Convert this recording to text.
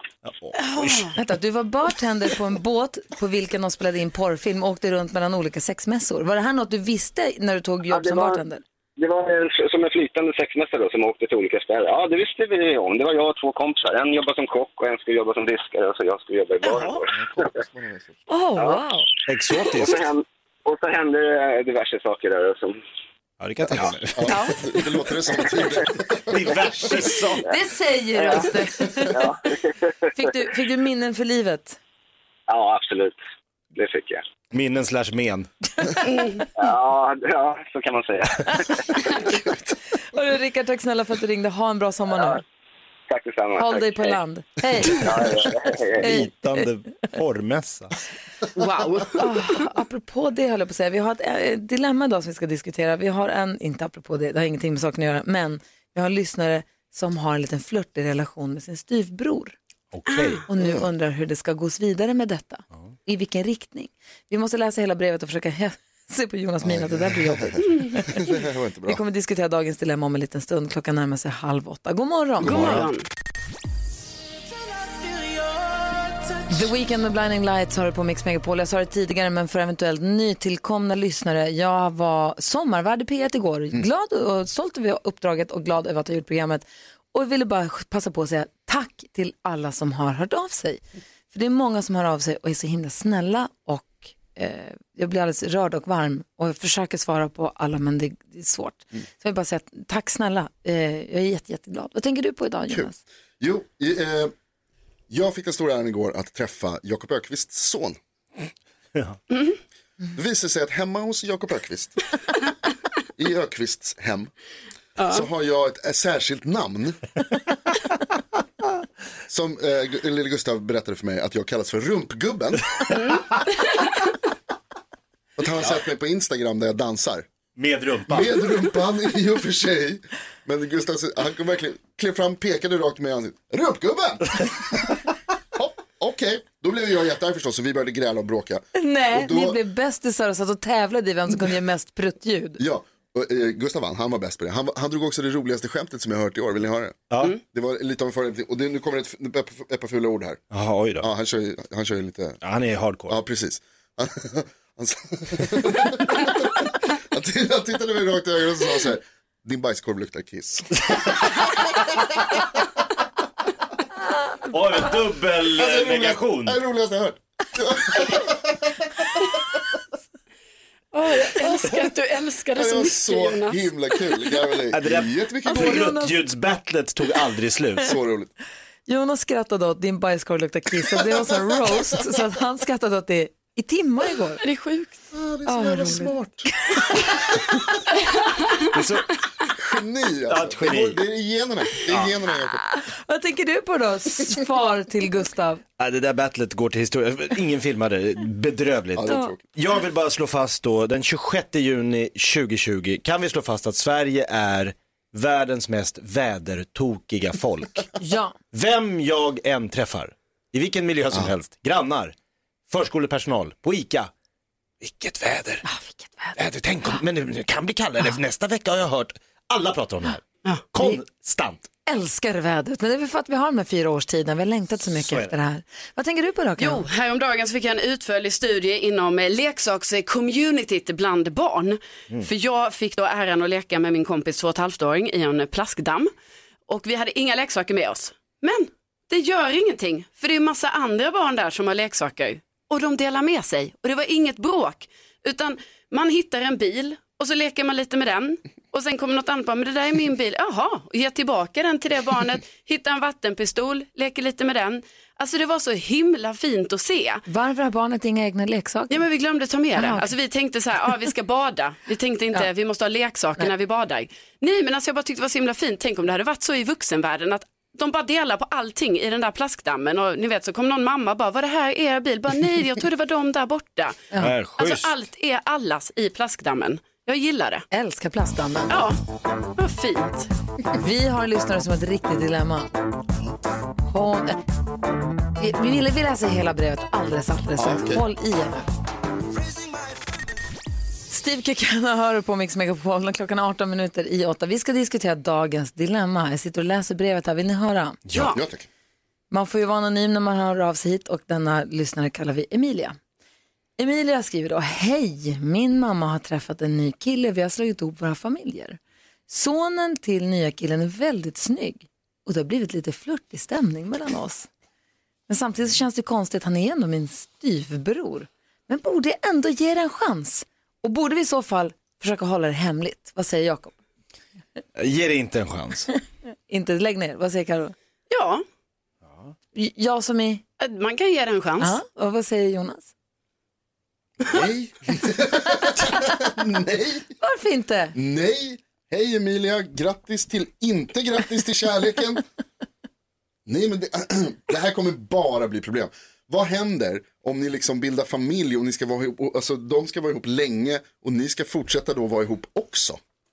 Vänta, du var bartender på en båt på vilken de spelade in porrfilm och åkte runt mellan olika sexmässor. Var det här något du visste när du tog jobb det som var- bartender? Det var en, som en flytande sexmästare då, som åkte till olika ställen. Ja, det visste vi om. Det var jag och två kompisar. En jobbade som kock och en skulle jobba som diskare och så jag skulle jobba i baren. Oh, wow. Exotiskt. Och så, hände, och så hände det diverse saker där. Som... Ja, det kan jag tänka mig. Det låter det som att Diverse saker. Det säger du att det. Fick du, fick du minnen för livet? Ja, absolut. Det fick jag. Minnen slash men. Ja, ja, så kan man säga. Hörru, Rickard, tack snälla för att du ringde. Ha en bra sommar nu. Tack detsamma. Håll Tack. dig på Hej. land. Hej! Ja, ja, ja. Hej, hej. Flytande porrmässa. Wow. Ah, apropå det höll jag på att säga, vi har ett eh, dilemma idag som vi ska diskutera. Vi har en, inte apropå det, det har ingenting med saken att göra, men vi har en lyssnare som har en liten flörtig relation med sin styvbror. Okej. Ah. Och nu undrar hur det ska gås vidare med detta. I vilken riktning. Vi måste läsa hela brevet och försöka hä- se på Jonas min att det där blir jobbigt. Det här var inte Vi bra. kommer diskutera dagens dilemma om en liten stund. Klockan närmar sig halv åtta. God morgon. God morgon. The Weeknd med Blinding Lights har du på Mix Megapol. Jag sa det tidigare, men för eventuellt nytillkomna lyssnare. Jag var sommarvärd i P1 igår. Glad och stolt över uppdraget och glad över att ha gjort programmet. Och jag ville bara passa på att säga tack till alla som har hört av sig. För det är många som hör av sig och är så himla snälla och eh, jag blir alldeles rörd och varm och jag försöker svara på alla men det, det är svårt. Så jag vill bara säga tack snälla. Eh, jag är jätte, jätteglad. Vad tänker du på idag Kul. Jonas? Jo, eh, jag fick den stora äran igår att träffa Jakob Ökvists son. Det visar sig att hemma hos Jakob Ökvist, i Ökvists hem, så har jag ett, ett särskilt namn. Som eh, Gu- lille Gustav berättade för mig att jag kallas för Rumpgubben. Och han har sett mig på Instagram där jag dansar. Med rumpan. Med rumpan i och för sig. Men Gustav, han kom verkligen, klev fram, pekade rakt med ansiktet. Rumpgubben! Hopp, Okej, då blev jag jättearg förstås och vi började gräla och bråka. Nej, och då, ni blev bästisar och satt och tävlade i vem som kunde ge mest pruttljud. Ja, och, eh, Gustav vann, han var bäst på det. Han, var- han drog också det roligaste skämtet som jag hört i år, vill ni höra det? Mm. Ja. Det var lite av en förolämpning, och det, nu kommer ett, ett, par- ett par fula ord här. Jaha, oj då. Ja, han kör ju, han kör ju lite Ja, Han är hardcore. Ja, precis. Han, han, sa- han, tittade, han tittade mig rakt i ögonen och sa så här. Din bajskorv luktar kiss. Oj, dubbel Alltså, eh, det roligaste- negation. Det är det roligaste jag hört. Åh, jag älskar att du älskar det Det så var mycket så Alltså, Jonas. himla kul. Det Ja, var det det- där- Jättemycket För kul. Ruttgjudsbattlet tog aldrig slut. Så roligt. Jonas skrattade åt din bajskorv luktar kiss och det var så en roast så att han skrattade åt det i timmar igår. Det är sjukt. Ja, det är så jävla smart. Det är så, Geni Ja, ett alltså. geni. Det är i generna. Det är i generna Jakob. Vad tänker du på då? Svar till Gustav. ja, det där battlet går till historien. Ingen filmade det. Bedrövligt. Ja, det är tråkigt. Jag vill bara slå fast då, den 26 juni 2020 kan vi slå fast att Sverige är världens mest vädertokiga folk. Ja. Vem jag än träffar, i vilken miljö som helst, grannar, förskolepersonal, på ICA. Vilket väder! Ah, väder. Äh, Tänk om, men nu, nu kan bli kallare, för nästa vecka har jag hört alla pratar om det här. Konstant. Älskar vädret, men det är väl för att vi har de här fyra årstiderna. Vi har längtat så mycket Så är det. efter det här. Vad tänker du på då? Karin? Jo, häromdagen så fick jag en utförlig studie inom eh, leksakscommunityt bland barn. För jag fick då äran att leka med min kompis två och ett halvt åring i en eh, plaskdamm. Och vi hade inga leksaker med oss. Men det gör ingenting, för det är massa andra barn där som har leksaker. Och de delar med sig. Och det var inget bråk. Utan man hittar en bil och så leker man lite med den. Och sen kommer något annat barn, men det där är min bil. Jaha, och ge tillbaka den till det barnet. Hitta en vattenpistol, leker lite med den. Alltså det var så himla fint att se. Varför har barnet inga egna leksaker? Ja men vi glömde ta med det. okej. Alltså vi tänkte så här, ah, vi ska bada. Vi tänkte inte, vi måste ha leksaker när vi badar. Nej men alltså jag bara tyckte det var så himla fint. Tänk om det hade varit så i vuxenvärlden att de bara delar på allting i den där plaskdammen och ni vet så kom någon mamma bara, var det här er bil? Bara, Nej jag tror det var de där borta. Ja. Alltså allt är allas i plaskdammen. Jag gillar det. Älskar plastdammen. Ja, vad fint. Vi har en lyssnare som har ett riktigt dilemma. Hon... Vi, vi, vill- vi läser hela brevet alldeles, alldeles strax. okej. Håll i er nu. Steve Kekana hör på Mix Megapol och klockan är 18 minuter i 8. Vi ska diskutera dagens dilemma. Jag sitter och läser brevet här. Vill ni höra? Ja. Ja, tack. Man får ju vara anonym när man hör av sig hit och denna lyssnare kallar vi Emilia. Emilia skriver då, hej, min mamma har träffat en ny kille, vi har slagit ihop våra familjer. Sonen till nya killen är väldigt snygg och det har blivit lite flörtig stämning mellan oss. Men samtidigt så känns det konstigt, han är ändå min styvbror. Men borde jag ändå ge det en chans? Och borde vi i så fall försöka hålla det hemligt? Vad säger Jakob? Ge det inte en chans. Inte lägg ner, vad säger Karo? Ja. J- Jag som är... Man kan ge det en chans. Ja, och vad säger Jonas? Nej. Nej. Varför inte? Nej. Hej Emilia, grattis till, inte grattis till kärleken. Nej men det, det här kommer bara bli problem. Vad händer om ni liksom bildar familj och ni ska vara ihop, och, alltså de ska vara ihop länge och ni ska fortsätta då vara ihop också?